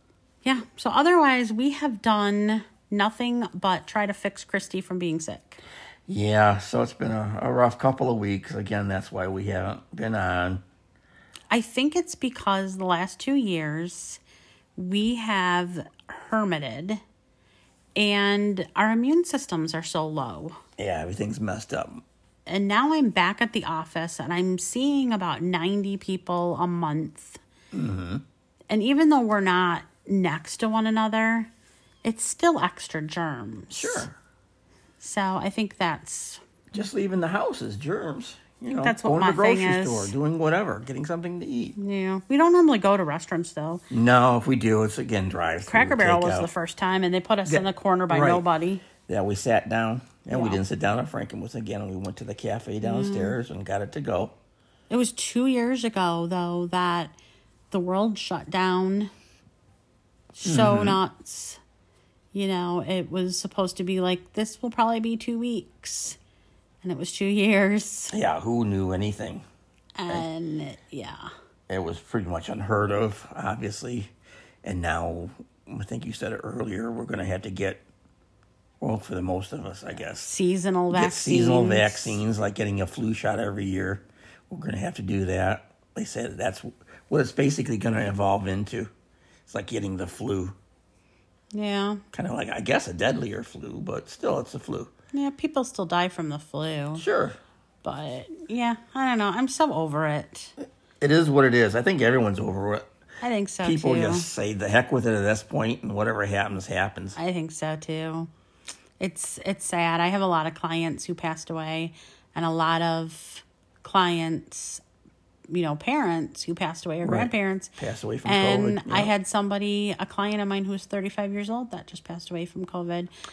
Yeah. So otherwise, we have done nothing but try to fix Christy from being sick. Yeah, so it's been a, a rough couple of weeks. Again, that's why we haven't been on. I think it's because the last two years we have hermited and our immune systems are so low. Yeah, everything's messed up. And now I'm back at the office and I'm seeing about 90 people a month. And even though we're not next to one another, it's still extra germs. Sure. So I think that's Just leaving the house is germs. You know, that's what going to my the grocery thing is. store, doing whatever, getting something to eat. new. We don't normally go to restaurants though. No, if we do, it's again drive. Cracker Barrel was the first time, and they put us in the corner by right. nobody. Yeah, we sat down and we Yeah. Mm. didn't sit down at Franken was again, and we went to the cafe downstairs and got it to go. It was two years ago, though, that the world shut down so Mm-hmm. nuts. You know, it was supposed to be like, this will probably be two weeks. And it was two years. Yeah, who knew anything? And yeah. It was pretty much unheard of, obviously. And now, I think you said it earlier, we're going to have to get, well, for the most of us, I guess, Seasonal get vaccines. seasonal vaccines, like getting a flu shot every year. We're going to have to do that. They said that's what it's basically going to evolve into. It's like getting the flu, Yeah. kind of like, I guess, a deadlier flu, but still, it's a flu. Yeah, people still die from the flu. Sure. But yeah, I don't know. I'm so over it. It is what it is. I think everyone's over it. I think so People too. just say the heck with it at this point, and whatever happens, happens. I think so too. It's it's sad. I have a lot of clients who passed away and a lot of clients you know, parents who passed away or grandparents. Passed away from And COVID. I yeah. had somebody, a client of mine who was 35 years old that just passed away from COVID